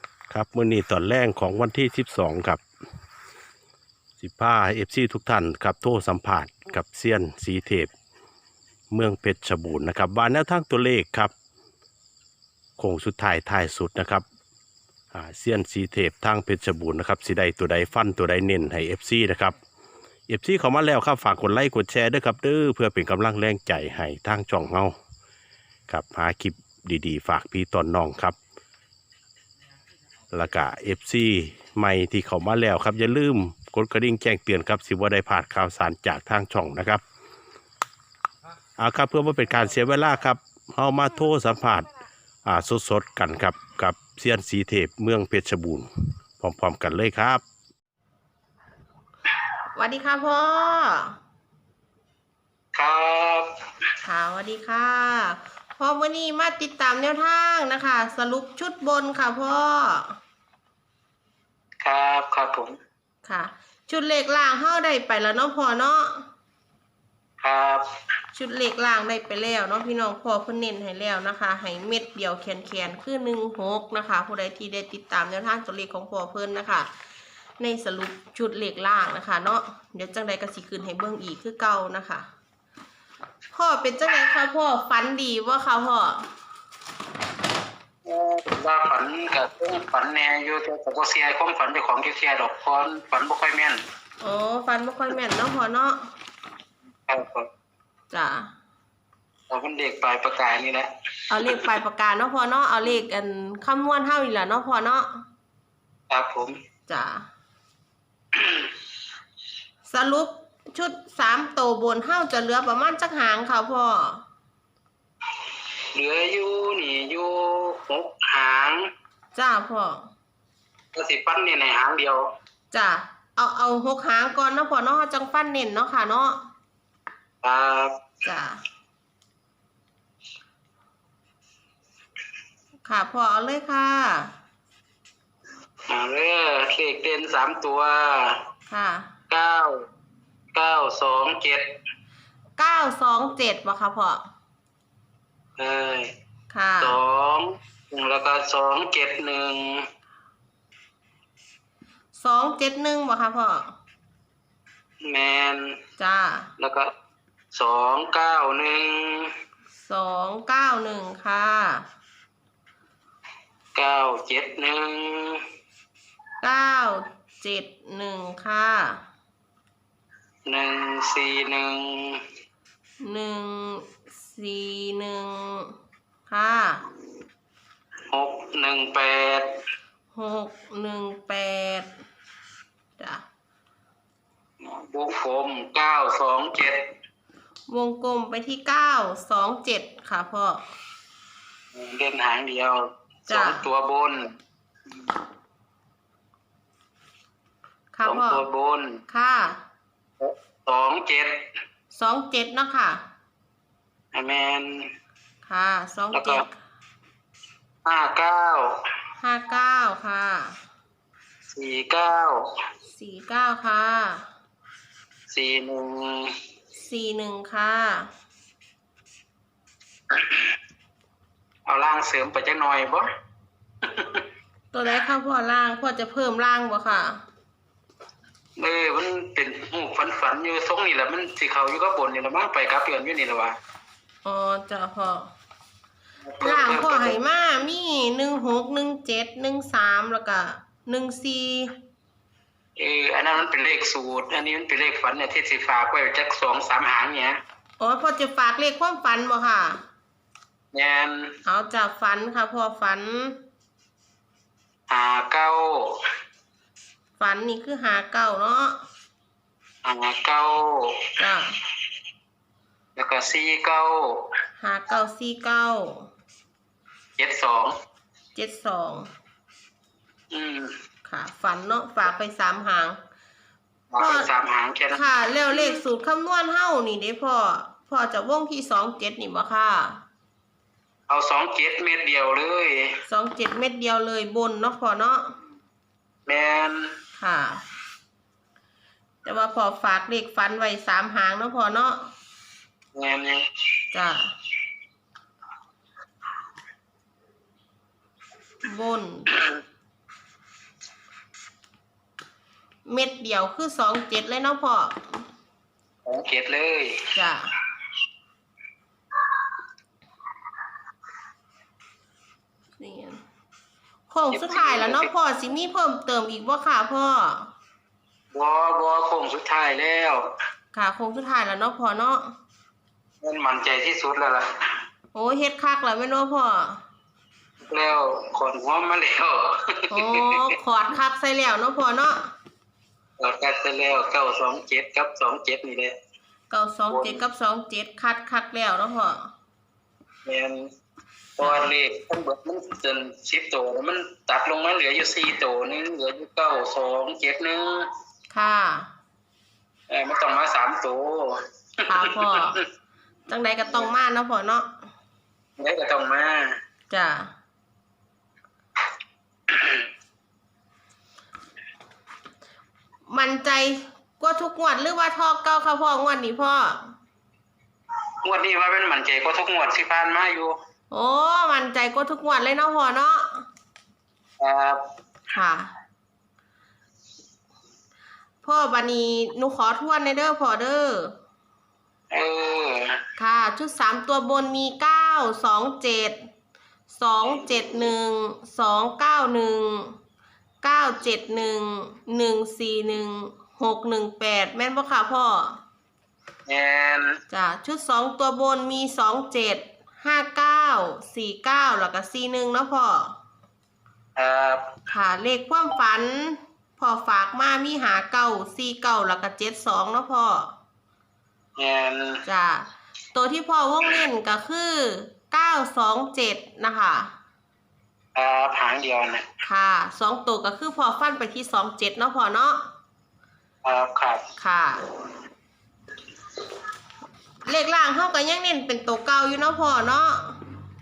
ครับมื่อนี้ตอนแรกของวันที่ 12 ครับสิบ้าเอฟซีทุกท่านครับโทรสัมผัสกับเซียนสีเทพ เมืองเพชรบูรณ์นะครับวานแนวทางตัวเลขครับโค้งสุดท้ายท้ายสุดนะครับเซียนสีเทพทางเพชรบูรณ์นะครับสีใดตัวใดฟันตัวใดเน้นให้เอฟซีนะครับเอฟซีเข้ามาแล้วครับฝากกดไลค์กดแชร์ด้วยครับเด้อเพื่อเป็นกำลังแรงใจให้ทางช่องเฮา ครับหาคลิปดีๆ ฝากพี่ตอนน้องครับแล้วก็เอฟซีใหม่ที่เขามาแล้วครับ อย่าลืมกดกระดิ่งแจ้งเตือนครับ สิว่าได้ผ่านข่าวสารจากทางช่องนะครับเอาครับเพื่อว่าเป็นการเสียเวลาครับเฮามาโทรสัมผัสอ่าสดๆกันครับ กับเซียนสีเทพเมืองเพชรบูรณ์พร้อมๆกันเลยครับสวัสดีค่ะพ่อครับ ค่ะสวัสดีค่ะ พ่อวันนี้มาติดตามแนวทางนะคะ สรุปชุดบนค่ะพ่อ ครับครับผม ค่ะ ชุดเหล็กล่างเข้าได้ไปแล้วเนาะพ่อเนาะ ครับ ชุดเหล็กล่างได้ไปแล้วเนาะพี่น้องพ่อเพิ่นเน้นให้แล้วนะคะให้เม็ดเดียวแขนๆคือหนึ่งหกนะคะ ผู้ใดที่ได้ติดตามแนวทางตัวเลขของพ่อเพิ่นนะคะ ในสรุปชุดเหล็กล่างนะคะ เนาะเดี๋ยวจังใดก็สิขึ้นให้เบิ่งอีกคือเก่านะคะ พ่อเป็นจังไดคะพ่อฝันดีว่าคะพ่อว่าฝันกับฝันแน่อยู่แต่ก็บ่เสียความฝันเป็นของที่เสียดอกเพราะฝันบ่ค่อยแม่นอ๋อฟันไม่ค่อยแม่นเนาะพอเนาะครับครับจ้ะเราเป็นเด็กปลายประกายนี่แหละเอาเลขปลายประกาศเนาะพอเนาะเอาเลขอันคำนวณเท่าอีกแหละเนาะพอเนาะครับผมจ้ะสรุป ชุดสามโตวบนเท่าจะเหลือประมาณจักหางค่ะพ่อเหลืออยู่นี่อยู่หกหางจ้าพ่อก็สิปั้นนี่ในหางเดียวจ้ะเอาเอาหกหางก่อนเนาะพอเนาะจังฟันเน้นเนาะค่ะเนาะครับจ้ะค่ะพ่อเอาเลยค่ะอ่าเรือเลขเด่นสามตัวค่ะ เก้า เก้าสองเจ็ดเก้าสองเจ็ดวะค่ะพ่อเอ้ยค่ะสองแล้วก็สองเจ็ดหนึ่งสองเจ็ดหนึ่งวะค่ะพ่อแมนจ้าแล้วก็สองเก้าหนึ่งสองเก้าหนึ่งค่ะเก้าเจ็ดหนึ่งเก้าเจ็ดหนึ่งค่ะ หนึ่งสี่หนึ่งหนึ่งสี่หนึ่งค่ะหกหนึ่งแปดหกหนึ่งแปดจ้ะบุกผมเก้าสองเจ็ดวงกลมไปที่เก้าสองเจ็ดค่ะพ่อเล่นหางเดียวสจ้ะ องตัวบนค่ะสองพ่อ ตัวบน ค่ะ สองเจ็ดสองเจ็ดเนาะค่ะ แมนค่ะสองแล้วก็เจ็ดห้าเก้าห้าเก้าค่ะสี่เก้าสี่เก้าค่ะสี่หนึ่งสี่หนึ่งค่ะ เอาล่างเสริมไปจักหน่อยบ่ตัวแรกค่ะพ่อล่างพ่อจะเพิ่มล่างบ่ค่ะ เออมันเป็นหูฝันฝันๆอยู่ทรงนี่แหละมันสีเขาอยู่ก็บนนี่แหละมั้งไปกลับเปลี่ยนอยู่นี่แหละวะอ๋อจ้ะพ่อล่างพ่อไหมามีหนึ่งหกหนึ่งเจ็ดหนึ่งสามแล้วก็หนึ่งสี่เอออันนั้นมันเป็นเลขสูตร อันนี้มันเป็นเลขฝันเนี่ยที่สีฝากไว้จักสองสามหางเนี่ยอ๋อพ่อจะฝากเลขความฝันบ่ค่ะแงนเอาจากฝันค่ะพ่อฝันหาเก้า ฝันนี่คือหาเก้าเนาะหาเก้าจ้ะแล้วก็สี่เก้าหาเก้าสี่เก้าเจ็ดสองเจ็ดสองอืมค่ะ ฝันเนาะฝากไปสามหางฝากไปสามหางแค่นั้นค่ะ แล้วเลขสูตรคำนวณเฮ้านี่เด้พ่อพ่อจะว่องที่สองเจ็ดนี่บ่ค่ะเอาสองเจ็ดเม็ดเดียวเลย สองเจ็ดเม็ดเดียวเลยบนเนาะพ่อเนาะแมน ค่ะ แต่ว่าพอฝากเลขฟันไว้สามหางเนาะพอเนาะงานนี้จ้ะบน เม็ดเดียวคือสองเจ็ดเลยเนาะพ่อสองเจ็ดเลย จ้ะ งสุดท้ายแล้วเนาะพ่อสิมีเพิ่มเติมอีกว่าค่ะพ่อวอบอโค้งสุดท้ายแล้ว ค่ะโค้งสุดท้ายแล้วเนาะพ่อเนาะมันมั่นใจที่สุดแล้วล่ะโอ้เฮ็ดคักแล้วแม่นบ่พ่อแล้วขอนหัวมาแล้วโอ้ขอดคักใส่แล้วเนาะพ่อเนาะเรากัดไปแล้วเก้าสองเจ็ดกับสองเจ็ดนี่แหละเก้าสองเจ็ดกับสองเจ็ดคัดคักแล้วเนาะพ่อแมน ตอนเลขทั้งหมดมันจนสิบตัวแล้วมันตัดลงมาเหลืออยู่สี่ตัวนึงเหลืออยู่เก้าสองเจ็ดนึงค่ะเออมันต้องมาสามตัวค่ะพ่อจังใดก็ต้องมาเนาะพ่อเนาะแล้วก็ต้องมาจ้ะมั่นใจกว่าทุกงวดหรือว่าทอเก้าค่ะพ่องวดนี้พ่องวดนี้ว่าเป็นมั่นใจก็ทุกงวดที่ผ่านมาอยู่ โอ้ มั่นใจกว่าทุกงวดเลยเนาะพ่อเนาะ ครับ ค่ะ พ่อบันนี้หนูขอทวนในเด้อพ่อเด้อเออค่ะ ชุดสามตัวบนมีเก้าสองเจ็ดสองเจ็ดหนึ่งสองเก้าหนึ่งเก้าเจ็ดหนึ่งหนึ่งสี่หนึ่งหกหนึ่งแปดแม่นปะค่ะพ่อ แมนจ้ะชุดสองตัวบนมีสองเจ็ด ห้าเก้าสี่เก้าแล้วก็สี่หนึ่งเนาะพ่อ ครับค่ะเลขความฝันพ่อฝากมามีหาเก้าสี่เก้าแล้วก็เจ็ดสองเนาะพ่อแมนจ้ะตัวที่พ่อวงเล่นก็คือเก้าสองเจ็ดนะคะครับหางเดียวนะค่ะสองตัวก็คือพอฟันไปที่สองเจ็ดเนาะพอเนาะครับครับค่ะ เลขล่างเขาก็ยังเน้นเป็นตัวเก่าอยู่เนาะพอเนาะ